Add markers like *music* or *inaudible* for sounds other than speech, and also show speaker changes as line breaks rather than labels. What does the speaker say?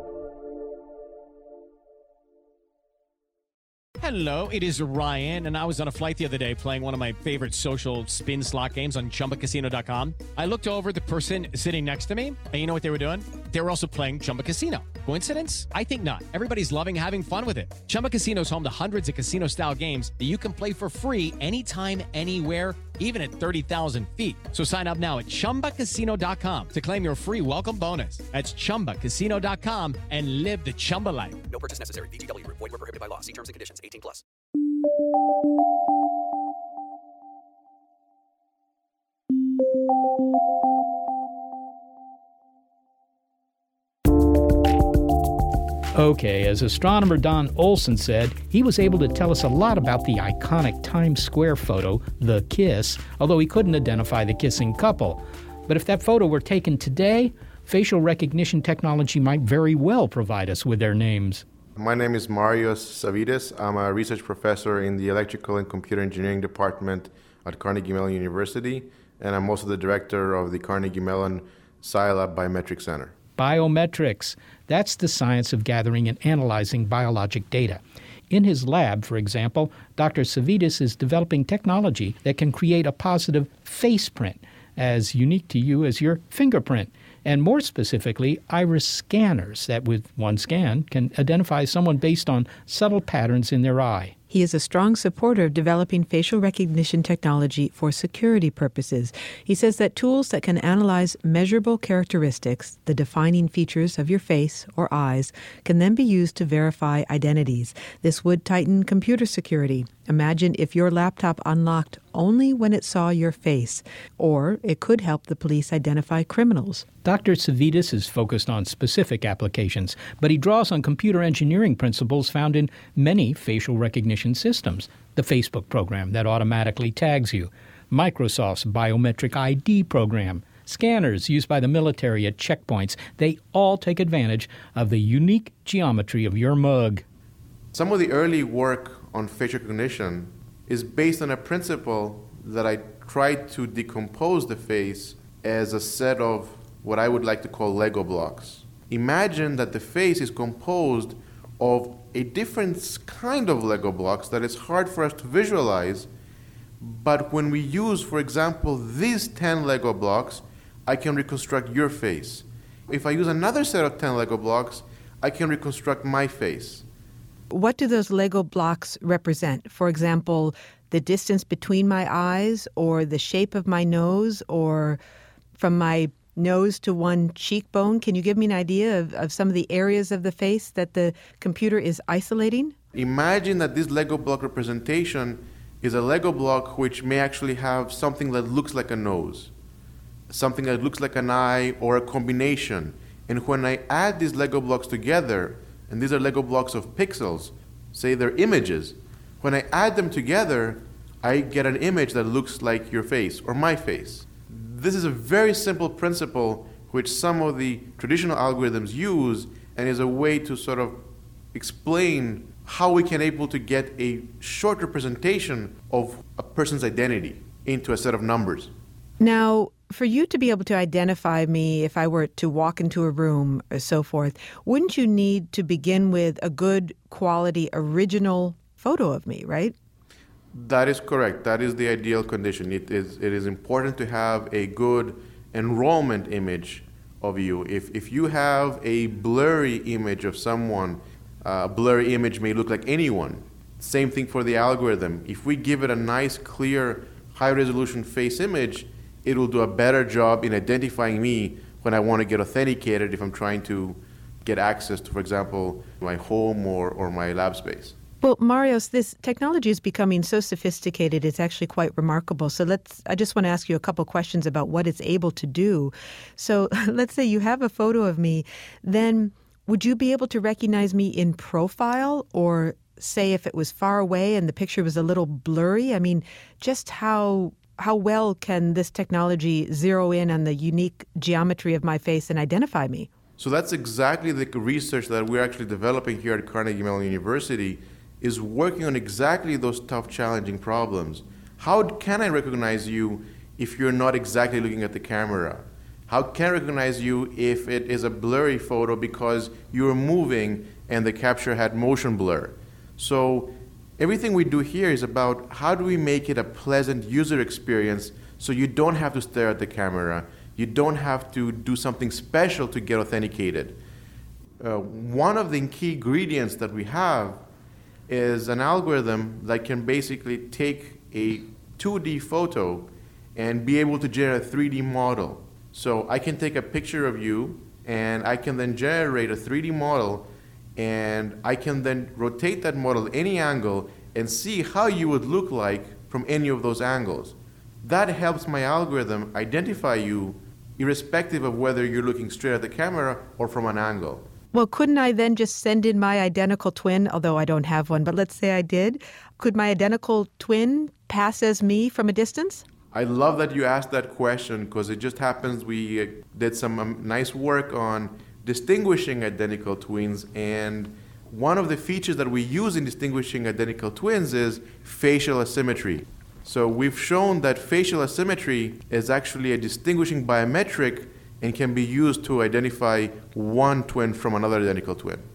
Hello, it is Ryan, and I was on a flight the other day playing one of my favorite social spin slot games on chumbacasino.com. I looked over the person sitting next to me, and you know what they were doing? They were also playing Chumba Casino. Coincidence? I think not. Everybody's loving having fun with it. Chumba Casino is home to hundreds of casino style games that you can play for free anytime, anywhere, even at 30,000 feet. So sign up now at chumbacasino.com to claim your free welcome bonus. That's chumbacasino.com and live the Chumba life.
No purchase necessary. VGW, void, were prohibited by law. See terms and conditions 18 plus.
Okay, as astronomer Don Olson said, he was able to tell us a lot about the iconic Times Square photo, The Kiss, although he couldn't identify the kissing couple. But if that photo were taken today, facial recognition technology might very well provide us with their names.
My name is Marios Savvides. I'm a research professor in the Electrical and Computer Engineering Department at Carnegie Mellon University, and I'm also the director of the Carnegie Mellon CyLab Biometric Center.
Biometrics. That's the science of gathering and analyzing biologic data. In his lab, for example, Dr. Savvides is developing technology that can create a positive face print, as unique to you as your fingerprint, and more specifically, iris scanners that, with one scan, can identify someone based on subtle patterns in their eye.
He is a strong supporter of developing facial recognition technology for security purposes. He says that tools that can analyze measurable characteristics, the defining features of your face or eyes, can then be used to verify identities. This would tighten computer security. Imagine if your laptop unlocked only when it saw your face, or it could help the police identify criminals.
Dr. Savvides is focused on specific applications, but he draws on computer engineering principles found in many facial recognition systems. The Facebook program that automatically tags you, Microsoft's biometric ID program, scanners used by the military at checkpoints, they all take advantage of the unique geometry of your mug.
Some of the early work on facial recognition is based on a principle that I tried to decompose the face as a set of what I would like to call Lego blocks. Imagine that the face is composed of a different kind of Lego blocks that is hard for us to visualize. But when we use, for example, these 10 Lego blocks, I can reconstruct your face. If I use another set of 10 Lego blocks, I can reconstruct my face.
What do those Lego blocks represent? For example, the distance between my eyes, or the shape of my nose, or from my nose to one cheekbone? Can you give me an idea of, of some of the areas of the face that the computer is isolating?
Imagine that this Lego block representation is a Lego block which may actually have something that looks like a nose, something that looks like an eye, or a combination. And when I add these Lego blocks together, and these are Lego blocks of pixels, say they're images. When I add them together, I get an image that looks like your face or my face. This is a very simple principle which some of the traditional algorithms use and is a way to sort of explain how we can able to get a short representation of a person's identity into a set of numbers.
Now, for you to be able to identify me if I were to walk into a room or so forth, wouldn't you need to begin with a good quality original photo of me, right?
That is correct. That is the ideal condition. It is, it is important to have a good enrollment image of you. If, if you have a blurry image of someone, uh, a blurry image may look like anyone. Same thing for the algorithm. If we give it a nice, clear, high resolution face image, it will do a better job in identifying me when I want to get authenticated if I'm trying to get access to, for example, my home or, or my lab space.
Well, Marios, this technology is becoming so sophisticated, it's actually quite remarkable. So let's I just want to ask you a couple questions about what it's able to do. So *laughs* let's say you have a photo of me, then would you be able to recognize me in profile or say if it was far away and the picture was a little blurry? I mean, just how how well can this technology zero in on the unique geometry of my face and identify me?
So that's exactly the research that we're actually developing here at Carnegie Mellon University is working on exactly those tough challenging problems. How can I recognize you if you're not exactly looking at the camera? How can I recognize you if it is a blurry photo because you're moving and the capture had motion blur? So everything we do here is about how do we make it a pleasant user experience so you don't have to stare at the camera, you don't have to do something special to get authenticated. Uh, one of the key ingredients that we have is an algorithm that can basically take a 2D photo and be able to generate a 3D model. So I can take a picture of you and I can then generate a 3D model and I can then rotate that model any angle and see how you would look like from any of those angles. That helps my algorithm identify you irrespective of whether you're looking straight at the camera or from an angle.
Well, couldn't I then just send in my identical twin, although I don't have one, but let's say I did? Could my identical twin pass as me from a distance?
I love that you asked that question because it just happens we uh, did some um, nice work on distinguishing identical twins and one of the features that we use in distinguishing identical twins is facial asymmetry. So we've shown that facial asymmetry is actually a distinguishing biometric and can be used to identify one twin from another identical twin.